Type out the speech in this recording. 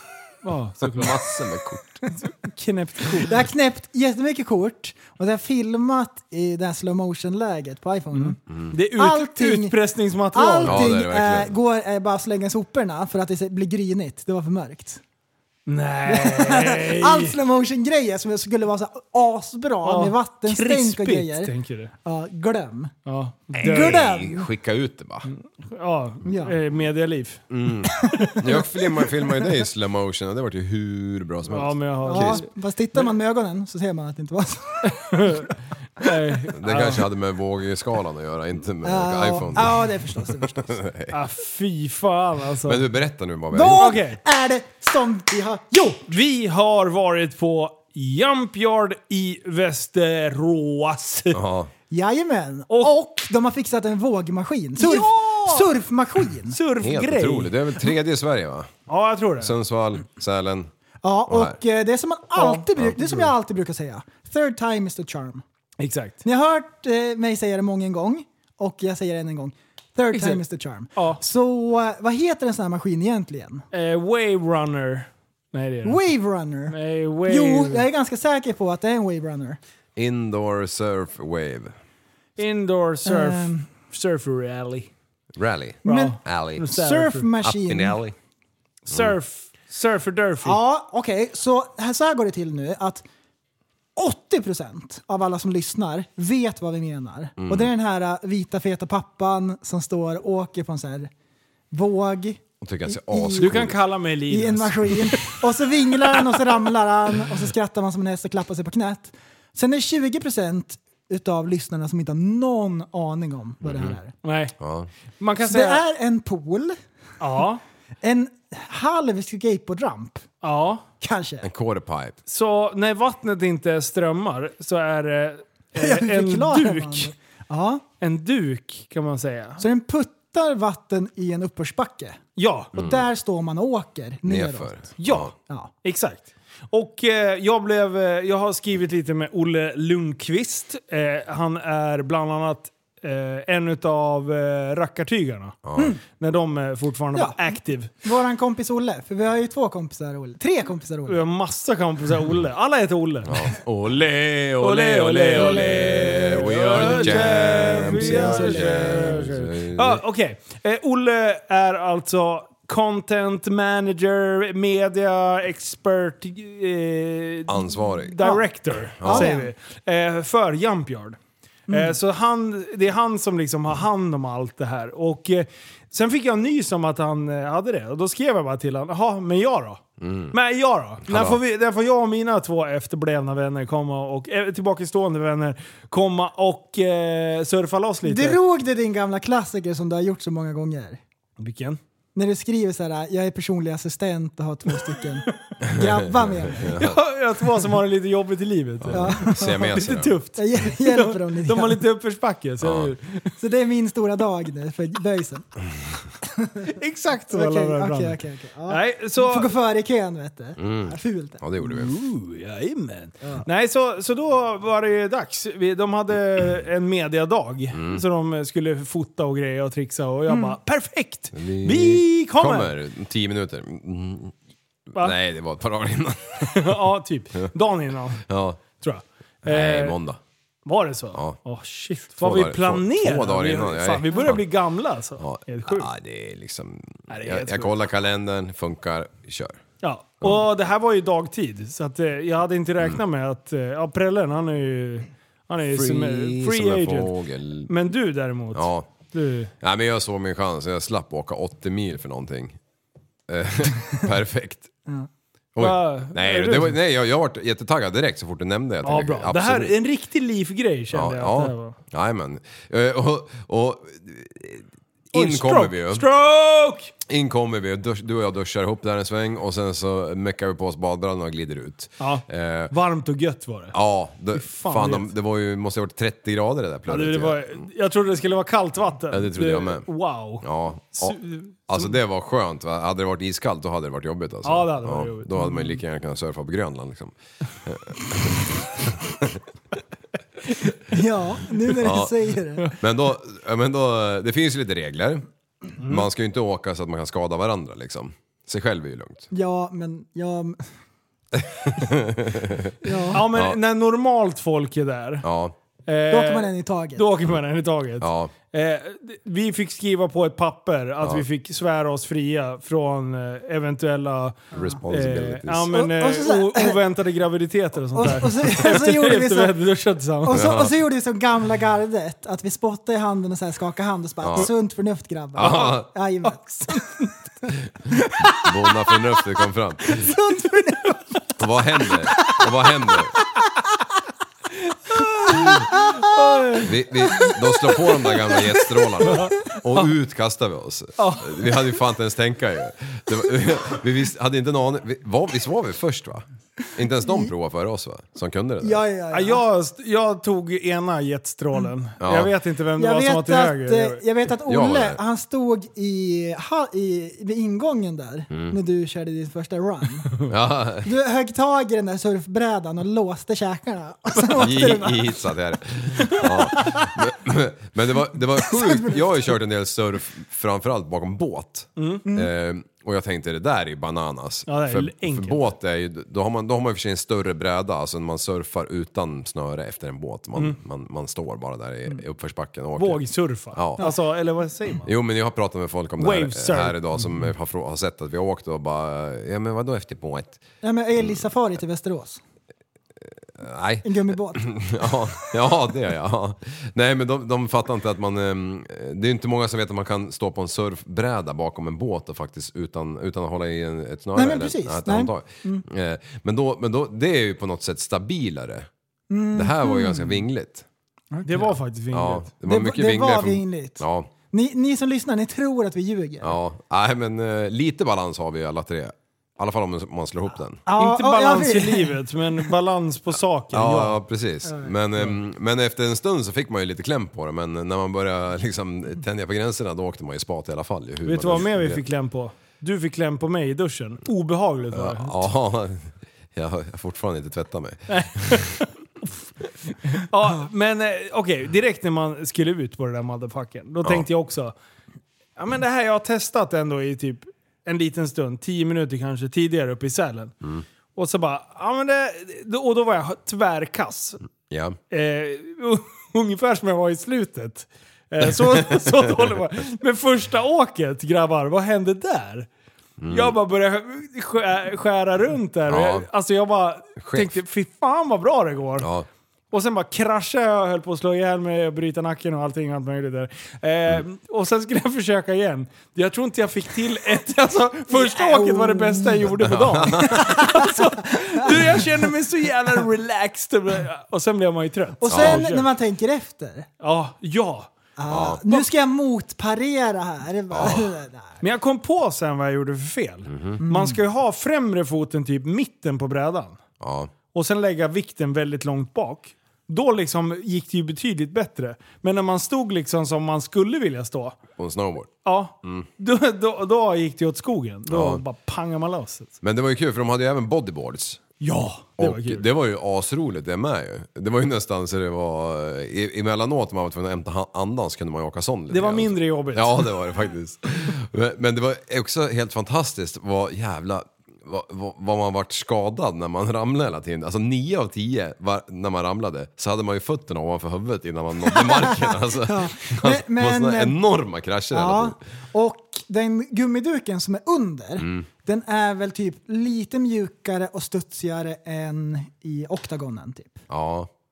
ja, såklart. Massor med kort. Knäppt kort. Jag har knäppt jättemycket kort och det har filmat i det här slow motion läget på iPhone. Det är ut, Allting- utpressningsmaterial. Allting Mm. Ja, det är det verkligen. eh, går eh, bara att slänga i soporna för att det blir grynigt. Det var för mörkt. Nej! Allt slow motion grejer som skulle vara så här asbra med vattenstänk och krispigt, grejer. tänker du. Ja, glöm. Ja. Glöm! Skicka ut det bara. Mm. Ja, Ja. eh, medialiv. Jag filmade, filmade ju dig i slow motion och det vart ju hur bra som Ja, helst. men jag har... Ja, fast tittar man med ögonen så ser man att det inte var så. Nej. Det kanske hade med vågskalan att göra, inte med Ja, iPhone. Ja, det är förstås. Det är förstås. Ah, fy fan alltså. Men du, berätta nu vad vi har gjort. Vad Okej. är det som vi har gjort? Vi har varit på Jump Yard i Västerås. Ja, Jajamän. Och- Och, de har fixat en vågmaskin. Surf, Ja! Surfmaskin. helt Surfgrej. otroligt. Det är väl tredje i Sverige va? Ja, jag tror det. Sundsvall, Sälen. Ja, Och och eh, det är som, man alltid bruk, det är som mm. jag alltid brukar säga. Third time is the charm. Exakt. Ni har hört eh, mig säga det många en gång och jag säger det än en gång. Third time is the charm. Ja. Så eh, vad heter en sån här maskin egentligen? Eh, wave Runner. Nej, det är det. Wave runner. Nej, wave. Jo, jag är ganska säker på att det är en wave runner. Indoor surf wave. Indoor surf. Ehm. Surf rally. Rally. Men Alley. Up surf in the machine. alley. Surf. Surfer derfy. Ja, okej. Så, här, så här går det till nu att 80% av alla som lyssnar vet vad vi menar. Och det är den här eh, vita feta pappan som står och åker på en sån här våg Och tycker att det I- är ascoolt. Du kan kalla mig i en Linus. maskin. Och så vinglar han och så ramlar han och så skrattar man som en häst och klappar sig på knät. Sen är det 20% utav lyssnarna som inte har någon aning om vad det här är. Nej. Ja. Man kan Så det säga... är en pool, Ja. en halv skateboardramp Ja. kanske. En quarterpipe. Så när vattnet inte strömmar så är det Jag eh, vill en förklara duk. vad- Ja, En duk kan man säga. så den puttar vatten i en uppförsbacke. Ja, Och där står man och åker neråt. Mm. Nerför. ja, Mm. Ja. exakt. Och eh, jag, blev, eh, jag har skrivit lite med Olle Lundqvist. Eh, han är bland annat eh, en av eh, rackartygarna. När de eh, fortfarande Ja. var active. Våran kompis Olle, för vi har ju två kompisar Olle. Tre kompisar Vi Olle. har massa kompisar Olle. Alla heter Olle. Olé, olé, olé, olé. We are the champs. We are the champs. Ja, Okej. Eh, Olle är alltså content manager, media expert, eh, Ansvarig. director, säger vi, eh, för Jumpyard. Eh, så han, det är han som liksom har hand om allt det här. Och eh, sen fick jag nys om att han eh, hade det. Och då skrev jag bara till honom, jaha, men jag då? Men jag då? När Mm. Hallå. får, vi, när får jag och mina två efterblivna vänner komma och, eh, tillbakastående vänner komma och eh, surfa loss lite? Drog det din gamla klassiker som du har gjort så många gånger? Vilken? När du skriver så här, jag är personlig assistent och har två stycken grabbar med mig. Ja, jag har två som har det lite jobbigt i livet. Lite Siameser. tufft. Jag hjäl- hjälper dem lite De har grann. lite uppförsbacke. Så Ja. är det- Så det är min stora dag nu för böjsen. Exakt så Okej, alla var okej, framme. okej. okej. Ja. Nej, Får så... gå före i kön vet du. Ja, Fult. Mm. Ja, det gjorde vi. Ooh, jajamän. Nej, så, så då var det ju dags. Vi, de hade en mediadag. Mm. Så de skulle fota och greja och trixa och jag Mm. bara perfekt! Vi, kommer! Kommer. Tio minuter. Mm. Va? Nej, det var ett par dagar innan. ja, typ. Dagen innan, Ja. tror jag. Nej, Eh, måndag. Var det så? Ja. Åh shit, vad dagar- vi två- planerar! två dagar Vi- innan, jag är- Fan, vi börjar bli gamla alltså. Ja. Helt sjukt. Ja, det är liksom... det är helt Jag, jag sjukt. kollar kalendern, funkar, kör. Ja, och det här var ju dagtid. Så att, eh, jag hade inte räknat med att... Eh, ja, Prellen han är ju... Han är ju som, eh, free som en agent. fågel. Men du däremot. Ja. Du, Nej, men jag såg min chans. Jag slapp åka 80 mil för någonting. Eh, Perfekt. Oj. Va? Nej, Är det du- var, nej, jag, jag var jättetaggad direkt så fort du nämnde det. Jag ja, tänkte, bra. Det här är en riktig livgrej kände Ja, jag att det här var. ja. Jajamän. Eh, Och, och, Oj, In kommer stroke, vi ju. Stroke! In kommer vi, dusch, du och jag duschar ihop där en sväng och sen så meckar vi på oss badbrallorna och glider ut. Ja. Eh, Varmt och gött var det. ja det, fan, fan, vet. de, det var ju, måste ha varit 30 grader det där Ja, plötsligt. Alltså, det, det var, jag trodde det skulle vara kallt vatten. Mm. Ja, det trodde jag med. Wow. Ja, ja. Su- Alltså det var skönt va? Hade det varit iskallt då hade det varit jobbigt alltså. Ja, det hade varit jobbigt. Då hade man ju lika gärna kunnat surfa på Grönland liksom. Ja, nu när du Ja. säger det. Men då, ja, men då, det finns ju lite regler. Mm. Man ska ju inte åka så att man kan skada varandra liksom. Sig själv är ju lugnt. Ja, men ja. Ja, men Ja. när normalt folk är där, eh, Ja, Då åker man en i taget. då åker man en i taget. ja. Eh, d- vi fick skriva på ett papper att vi fick svära oss fria från eh, eventuella eh, Responsibilities. ja, men, eh, Och- och så så här- o- oväntade graviditeter och sånt Och, där. och, så, och, liksom- så gjorde efter vi vi så, hade duschat och, tillsammans. så, och så gjorde vi så gamla gardet, att vi spottade i handen och så här skakade hand och så bara “sunt förnuft grabbar”. Ja. Jajamän. Bona förnuftet kom fram. Sunt förnuft! Och vad händer? Och vad händer? Vi, vi, de slår på de där gamla jetstrålarna och ut kastar vi oss. Vi hade ju fan inte ens tänka ju. Det var, vi visst, hade inte en aning. Vi, var, visst var vi först va? Inte ens de provade före oss va? Som kunde det där. Ja, ja, Ja, ja. jag, st- jag tog ena jetstrålen. Ja. Jag vet inte vem det Mm. Jag var som vet, var att, till höger. eh, jag vet att Jag var Olle, där. han stod i, ha, i, vid ingången där Mm. när du körde din första run. Ja, Du högg tag i den där surfbrädan och låste käkarna. Och sen åkte du bara. i, i hit satt jag. Ja. Men, men det var, det var sjukt. Jag har ju kört en del surf, framförallt bakom båt. Eh, och jag tänkte det där är bananas. Mm. Ja, det är för, enkelt. för båt är ju, då har man, då har man i och för sig en större bräda, alltså när man surfar utan snöre efter en båt. Man, Mm. man, man står bara där i, i uppförsbacken och åker. Vågsurfa. Ja. Alltså, eller vad säger man? Jo men jag har pratat med folk om det Wave surf. Mm. här, här idag som har, frå- har sett att vi har åkt och bara, ja men vadå efter båt? Ja, men Elisafari till typ Västerås. Nej, En gummibåt. Ja, ja det är jag. Ja. Nej men de, de fattar inte att man... ehm, Det är inte många som vet att man kan stå på en surfbräda bakom en båt och faktiskt utan, utan att hålla i en, ett snöre. Nej, men eller precis. ett Nej. handtag. Eh, Men, då, men då, det är ju på något sätt stabilare. Det här var ju ganska vingligt. Det var faktiskt vingligt. Ja, det Mm. Det var var- mycket det vinglar var från- vingligt. Ja, Ni, ni som lyssnar, ni tror att vi ljuger. ja. Nej men eh, lite balans har vi alla tre. I alla fall om man slår ihop den. Ja, Inte ja, balans ja, vi- i livet, men balans på saken. Ja, ja. ja precis. Men, ehm, men efter en stund så fick man ju lite kläm på det, men när man började liksom tänja på gränserna då åkte man ju spat i alla fall. ju, hur Vet du man vad mer vi vet. fick kläm på? Du fick kläm på mig i duschen. Obehagligt var det. Ja, jag har jag har fortfarande inte tvättat mig. Ja, men eh, okej, direkt när man skulle ut på det där motherfucken, då tänkte jag också, ja men det här jag har testat ändå i typ en liten stund, tio minuter kanske tidigare uppe i Sälen. Och så bara, ja men det, då- och då var jag tvärkass. Ja. Eh, ungefär som jag var i slutet. Eh, så, så dålig var jag. Men första åket, grabbar, vad hände där? Jag bara började skär, skära runt där. Och Ja. Jag, alltså jag bara Chef. tänkte, fy fan vad bra det går. Ja. Och sen bara kraschade jag och höll på att slå ihjäl mig och bryta nacken och allting allt möjligt där. Eh, Och sen skulle jag försöka igen. Jag tror inte jag fick till ett... Alltså, första åket var det bästa jag gjorde på dagen. alltså, du, jag kände mig så jävla relaxed. Och sen blev man ju trött. Och sen när man tänker efter. Ja, ja. Ah, Nu ska jag motparera här. Men jag kom på sen vad jag gjorde för fel. Mhm. Man ska ju ha främre foten typ mitten på brädan. Ja. och sen lägga vikten väldigt långt bak. Då liksom gick det ju betydligt bättre. Men när man stod liksom som man skulle vilja stå, På en snowboard. ja, då, då, då gick det åt skogen. Då Mm. Ja. bara pangade man loss. Men det var ju kul för de hade ju även bodyboards. Ja, det Och var kul. det var ju asroligt det med ju. Det var ju nästan så det var... e- Emellanåt när man var tvungen att hämta andan så kunde man ju åka sån lite Det var grann. mindre jobbigt. Ja det var det faktiskt. Men, men det var också helt fantastiskt vad jävla... Vad, vad, vad man vart skadad när man ramlade hela tiden. Alltså nio av tio var, när man ramlade så hade man ju fötterna ovanför huvudet innan man nådde marken. Alltså, Men- det var såna men- enorma krascher hela Ja. tiden. Och den gummiduken som är under, den är väl typ lite mjukare och studsigare än i oktagonen typ. Ja,